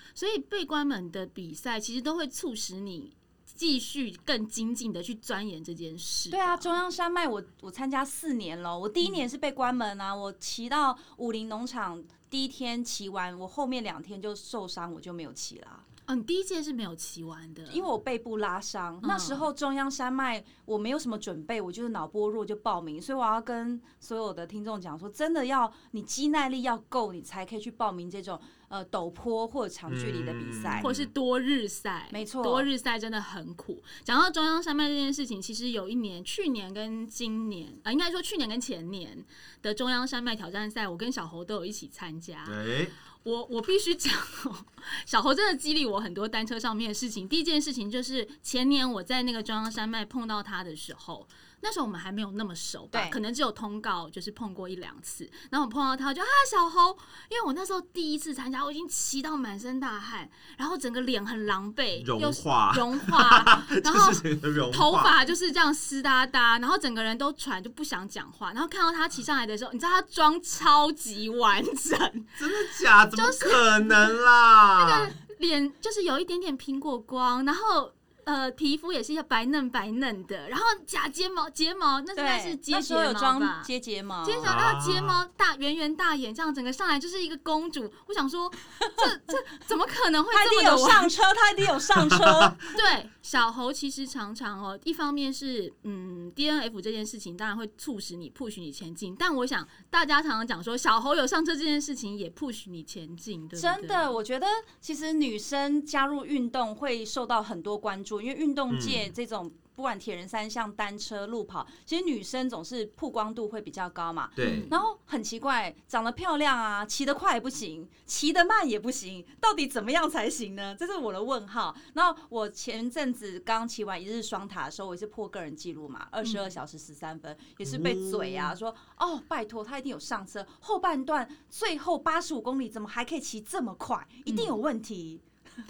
所以被关门的比赛其实都会促使你继续更精进的去钻研这件事。对啊，中央山脉我我参加四年了，我第一年是被关门啊，我骑到武林农场第一天骑完，我后面两天就受伤，我就没有骑啦、哦，你第一届是没有骑完的，因为我背部拉伤，嗯那时候中央山脉我没有什么准备，我就是脑波弱就报名，所以我要跟所有的听众讲说，真的要你肌耐力要够，你才可以去报名这种呃陡坡或者长距离的比赛嗯。或是多日赛，没错多日赛真的很苦。讲到中央山脉这件事情，其实有一年，去年跟今年，啊、应该说去年跟前年的中央山脉挑战赛，我跟小猴都有一起参加。哎，我我必须讲哦，小猴真的激励我很多单车上面的事情。第一件事情就是前年我在那个中央山脉碰到他的时候，那时候我们还没有那么熟吧，对可能只有通告，就是碰过一两次。然后我碰到他，我就啊小猴，因为我那时候第一次参加，我已经骑到满身大汗，然后整个脸很狼狈，融又 化， 融化，然后就是这个融化头发就是这样湿哒哒，然后整个人都喘，就不想讲话。然后看到他骑上来的时候，你知道他妆超级完整，真的假？怎么可能啦？脸就是有一点点苹果光，然后呃皮肤也是要白嫩白嫩的，然后假睫毛睫毛那应该对，是接那时睫候有毛装吧。接睫毛，啊接睫毛，然后睫毛大圆圆大眼，这样整个上来就是一个公主。我想说，这这怎么可能会他一这定么的有完上车，他一定有上 车。对，小猴其实常常哦，一方面是嗯 DNF 这件事情，当然会促使你 push 你前进，但我想大家常常讲说，小猴有上车这件事情也 push 你前进，对不对？真的，，我觉得其实女生加入运动会受到很多关注，因为运动界嗯这种、不管铁人三项、单车、路跑，其实女生总是曝光度会比较高嘛。对，然后很奇怪，长得漂亮啊，骑得快也不行，骑得慢也不行，到底怎么样才行呢？这是我的问号。那我前阵子刚骑完一日双塔的时候，我也是破个人记录嘛，二十二小时十三分，也是被嘴啊说哦，拜托他一定有上车，后半段最后八十五公里怎么还可以骑这么快？一定有问题。